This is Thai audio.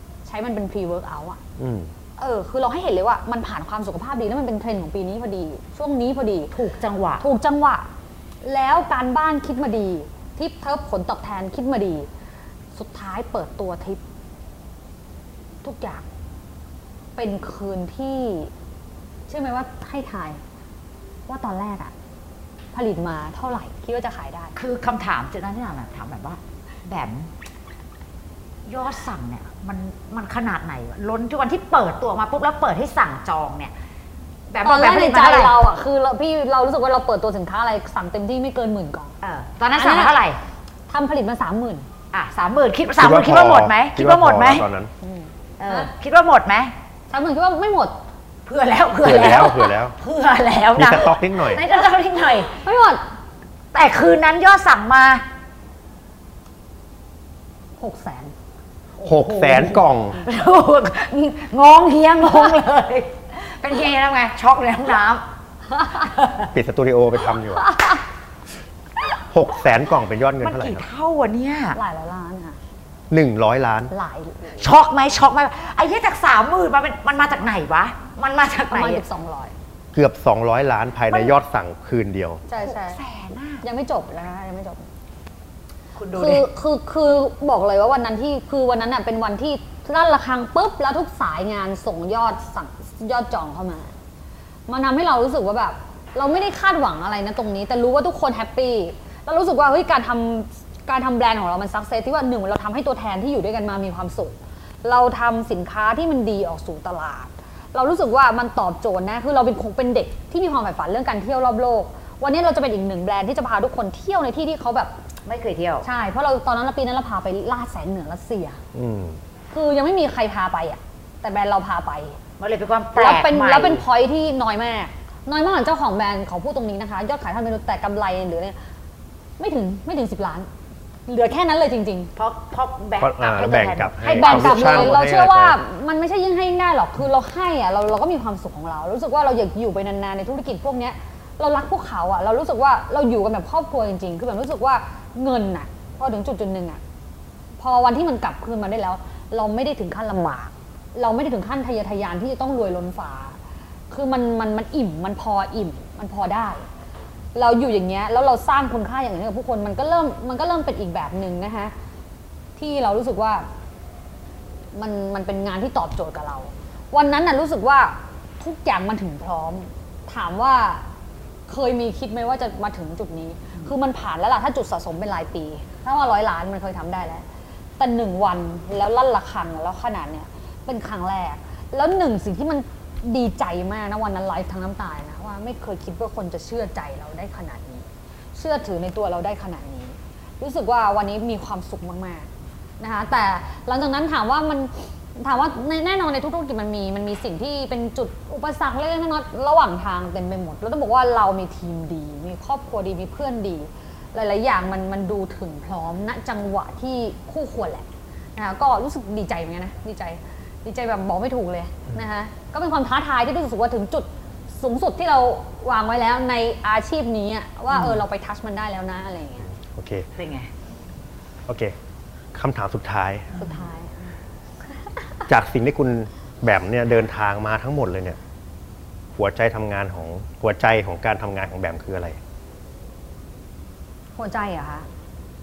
ใช้มันเป็นพรีเวิร์กเอาอะ อืม เออ คือเราให้เห็นเลยว่ามันผ่านความสุขภาพดีแล้วมันเป็นเทรนด์ของปีนี้พอดี ช่วงนี้พอดี ถูกจังหวะ ถูกจังหวะ แล้วการบ้านคิดมาดี ทิปเทิบผลตอบแทนคิดมาดี สุดท้ายเปิดตัวทิป ทุกอย่าง เป็นคืนที่เชื่อไหมว่าให้ทาย ว่าตอนแรกอะผลิตมาเท่าไหร่ คิดว่าจะขายได้ คือคำถามเจนนั่นที่ถามแบบถามแบบว่า แบบยอดสั่งเนี่ย มันมันขนาดไหนวะล้นทุกวันที่เปิดตัวมาปุ๊บแล้วเปิดให้สั่งจองเนี่ย แบบ ตอนแรก บบ ใน ผลิต ใจ ภัณฑ์ท่ไห เราอะคือเราพี่เรารู้สึกว่าเราเปิดตัวสินค้าอะไรสั่งเต็มที่ไม่เกินหมื่นกล่อง เออตอนนั้น อันนั้ สั่ง น เท่าไหร่ ทำผลิตมาสามหมื่น อ่ะสามหมื่นคิดสามหมื่นคิดว่าหมดไหมคิดว่าหมดไหม ตอนนั้น เออ ฮะ คิดว่าหมดไหม สามหมื่นคิดว่าไม่หมด เผื่อแล้ว เผื่อแล้วเผื่อแล้ว เผื่อแล้ว มี นะ สต็อกนิดหน่อย ในกระเป๋าทิ้งหน่อย ไม่หมด แต่คืนนั้นยอดสั่งมา หกแสน หกแสนกล่อง ถูก งงเฮียงงเลย เป็นเฮียแล้วไง ช็อกในห้องน้ ปิดสตูดิโอไปทำ อยู่อะหกแสนกล่องเป็นยอดเงิ ำ น มัน เท่าไหร่ กี่ ครับ เท่าวะเนี่ย หลายร้อยล้านค่ะ หนึ่งร้อยล้าน หลาย ช็อกไหมช็อกไหมไอ้เหี้ยจากสามหมื่นมาเป็นมันมาจากไหนวะ มันมาจาก ประ ไหน มาณเกือบสองร้อย เกือบ 200 ล้านภายในยอดสั่งคืนเดียว ใช่ หก ใช่ แสนน่ะ ยังไม่จบนะคะยังไม่จบ คุณดู คื ดิ อคือคือบอกเลยว่าวันนั้นที่คือวันนั้นน่ะเป็นวันที่ ลั่นระฆังปุ๊บแล้วทุกสายงานส่งยอดสั่งยอดจองเข้ามา มันทำให้เรารู้สึกว่าแบบ เราไม่ได้คาดหวังอะไรนะตรงนี้ แต่รู้ว่าทุกคนแฮปปี้แล้วรู้สึกว่าเฮ้ยการทำการทำแบรนด์ของเรามันสักเซสที่ว่าหนึ่งเราทำให้ตัวแทนที่อยู่ด้วยกันมามีความสุข เราทำสินค้าที่มันดีออกสู่ตลาด เรารู้สึกว่ามันตอบโจทย์นะคือเราเป็นคงเป็นเด็กที่มีความใฝ่ฝันเรื่องการเที่ยวรอบโลก วันนี้เราจะเป็นอีกหนึ่งแบรนด์ที่จะพาทุกคนเที่ยวในที่ที่เขาแบบ ไม่เคยเที่ยว ใช่เพราะเราตอนนั้นเราปีนั้นเราพาไปล่าแสงเหนือรัสเซีย อืม คือยังไม่มีใครพาไปอ่ะ แต่แบรนด์เราพาไป มันเลยเป็นความแปล แล้ว ก เป็น ใหม่ แล้วเป็นพอยที่น้อยมาก น้อยมากเจ้าของแบรนด์ขอพูดตรงนี้นะคะ ยอดขายท่านเมนูแต่กำไรหรืออะไรไม่ถึงไม่ถึง 10 ล้าน เหลือแค่นั้นเลยจริง ๆ เพราะเพราะแบ่ง เพราะ กลับให้ตัวอ่าแบ่ทงน กลับ ให้ แบ่งกลับเล ให้คยวาม เรา รู้สึก เชื่อ ให้อะไร ว่ามันไม่ใช่ยิ่งให้ง่ายหรอก คือเราให้อะเราเราก็มีความสุขของเรา รู้สึกว่าเราอยากอยู่ไปนานๆในธุรกิจพวกเนี้ย เรารักพวกเขาอะเรารู้สึกว่าเราอยู่กันแบบครอบครัวจริงๆ คือแบบรู้สึกว่าเงินอะพอถึงจุดจุดหนึ่งอะพอวันที่มันกลับคืนมาได้แล้ว เราไม่ได้ถึงขั้นลำบาก เราไม่ได้ถึงขั้นทะเยอทะยานที่จะต้องรวยล้นฟ้า คือมันมันมันอิ่ม มันพออิ่ม มันพอได้ เราอยู่อย่างเงี้ย แล้วเราสร้างคุณค่าอย่างนี้กับผู้คน มันก็เริ่มมันก็เริ่มเป็นอีกแบบหนึ่งนะคะที่เรารู้สึกว่า มันมันเป็นงานที่ตอบโจทย์กับเรา วันนั้นน่ะรู้สึกว่าทุกอย่างมันถึงพร้อม ถามว่าเคยมีคิดไหมว่าจะมาถึงจุดนี้ คือมันผ่านแล้วล่ะ ถ้าจุดสะสมเป็นรายปี ถ้าว่าร้อยล้านมันเคยทำได้แล้ว แต่หนึ่งวันแล้วลั่นละครังแล้วขนาดเนี้ยเป็นครั้งแรก แล้วหนึ่งสิ่งที่มันดีใจมากนะวันนั้นไลฟ์ทั้งน้ำตานะว่าไม่เคยคิดว่าคนจะเชื่อใจเราได้ขนาดนี้ เชื่อถือในตัวเราได้ขนาดนี้ รู้สึกว่าวันนี้มีความสุขมากๆนะคะแต่หลังจากนั้นถามว่ามันถามว่าในแน่นอนในทุกธุรกิจมันมีมันมีสิ่งที่เป็นจุดอุปสรรคเล็กๆน้อยๆระหว่างทางเต็มไปหมดเราต้องบอกว่าเรามีทีมดี มีครอบครัวดีมีเพื่อนดี หลายๆอย่างมันมันดูถึงพร้อมณจังหวะที่คู่ควรแหละนะคะก็รู้สึกดีใจเหมือนกันนะดีใจดีใจแบบบอกไม่ถูกเลยนะคะก็เป็นความท้าทายที่รู้สึกว่าถึงจุด สูงสุดที่เราวางไว้แล้วในอาชีพนี้อะว่าเออเราไปทัชมันได้แล้วนะอะไรอย่างเงี้ย โอเค เป็นไง โอเคคำถามสุดท้าย สุดท้าย จากสิ่งที่คุณแบมเนี่ยเดินทางมาทั้งหมดเลยเนี่ย หัวใจทำงานของหัวใจของการทำงานของแบมคืออะไร หัวใจเหรอะคะ